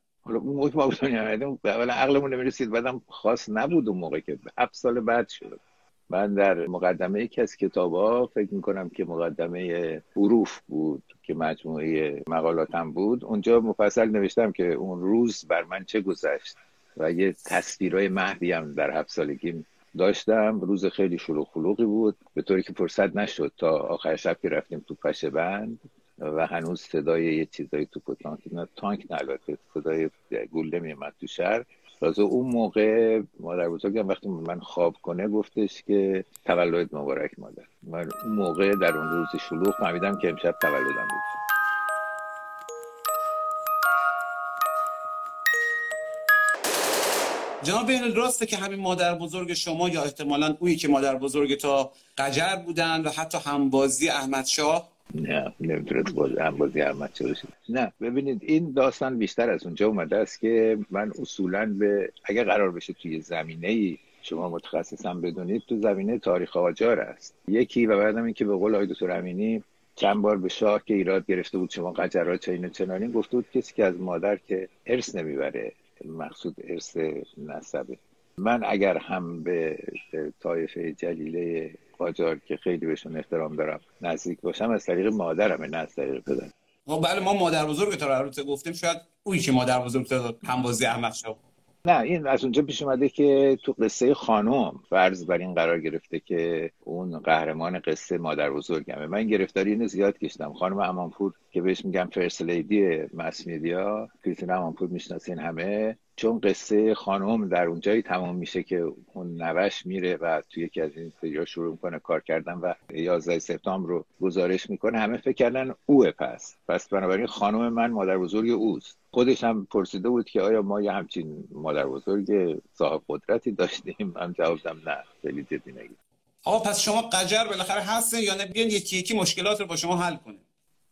حالا اون موقع ما دنیا آمدیم اولا عقلمون نمی‌رسید بعدم خاص نبود اون موقع که هفت سال بعد شد. من در مقدمه یکی از کتاب ها فکر می‌کنم که مقدمه حروف بود که مجموعه مقالاتم بود اونجا مفصل نوشتم که اون روز بر من چه گذشت. و یه تصویرهای محوی هم در هفت سالگی داشتم. روز خیلی شلوغ خلوقی بود. به طوری که فرصت نشد تا آخر شب که رفتیم تو پشه بند و هنوز صدای یه چیزایی تو تانک نه تانک نه البته صدای گوله میمد تو شهر. تازه اون موقع مادر بزرگم وقتی من خواب کنه گفتش که تولد مبارک مادر. من اون موقع در اون روز شلوغ فهمیدم که امشب تولدم بود. جناب بین راسته که همین مادر بزرگ شما یا احتمالا اویی که مادر بزرگ تا قجر بودن و حتی همبازی احمد شاه؟ نه نمی‌تونست باز همبازی احمد باشه. نه ببینید این داستان بیشتر از اونجا اومده است که من اصولا به اگر قرار بشه توی زمینه ای شما متخصصم بدونید تو زمینه تاریخ آجار است. یکی و بعدم اینکه به قول آقای دکتر امینی چند بار به شاه که ایراد گرفته بود شما قجرها چین چنانی گفته بود کسی که از مادر که ارث نمی‌بره مقصود ارث نسبه. من اگر هم به طایفه جلیله قاجار که خیلی بهشون احترام دارم نزدیک باشم از طریق مادرم نه از طریق پدر خب بله ما مادر بزرگ تا رو گفتیم شاید اوی که مادر بزرگ تا همبازی احمد شاه. نه این از اونجا پیش اومده که تو قصه خانم فرض بر این قرار گرفته که اون قهرمان قصه مادر بزرگمه. من گرفتاری اینو زیاد کشتم. خانم امانپور که بهش میگم فرست لیدی مس میدیا کریستین امانپور می‌شناسین همه. چون قصه خانم در اونجایی تمام میشه که اون نوش میره و توی یکی از این سریا شروع می‌کنه کار کردن و 11 سپتامبر رو گزارش می‌کنه همه فکر کردن اوه پس. پس بنابراین خانم من مادر بزرگ اوست. خودش هم پرسیده بود که آیا ما یه همچین مادر بزرگ صاحب قدرتی داشتیم؟ هم جواب دم نه. خیلی جدی نگید. آقا پس شما قجر بالاخره هستن یا نه؟ بیان یکی یکی مشکلات رو با شما حل کنه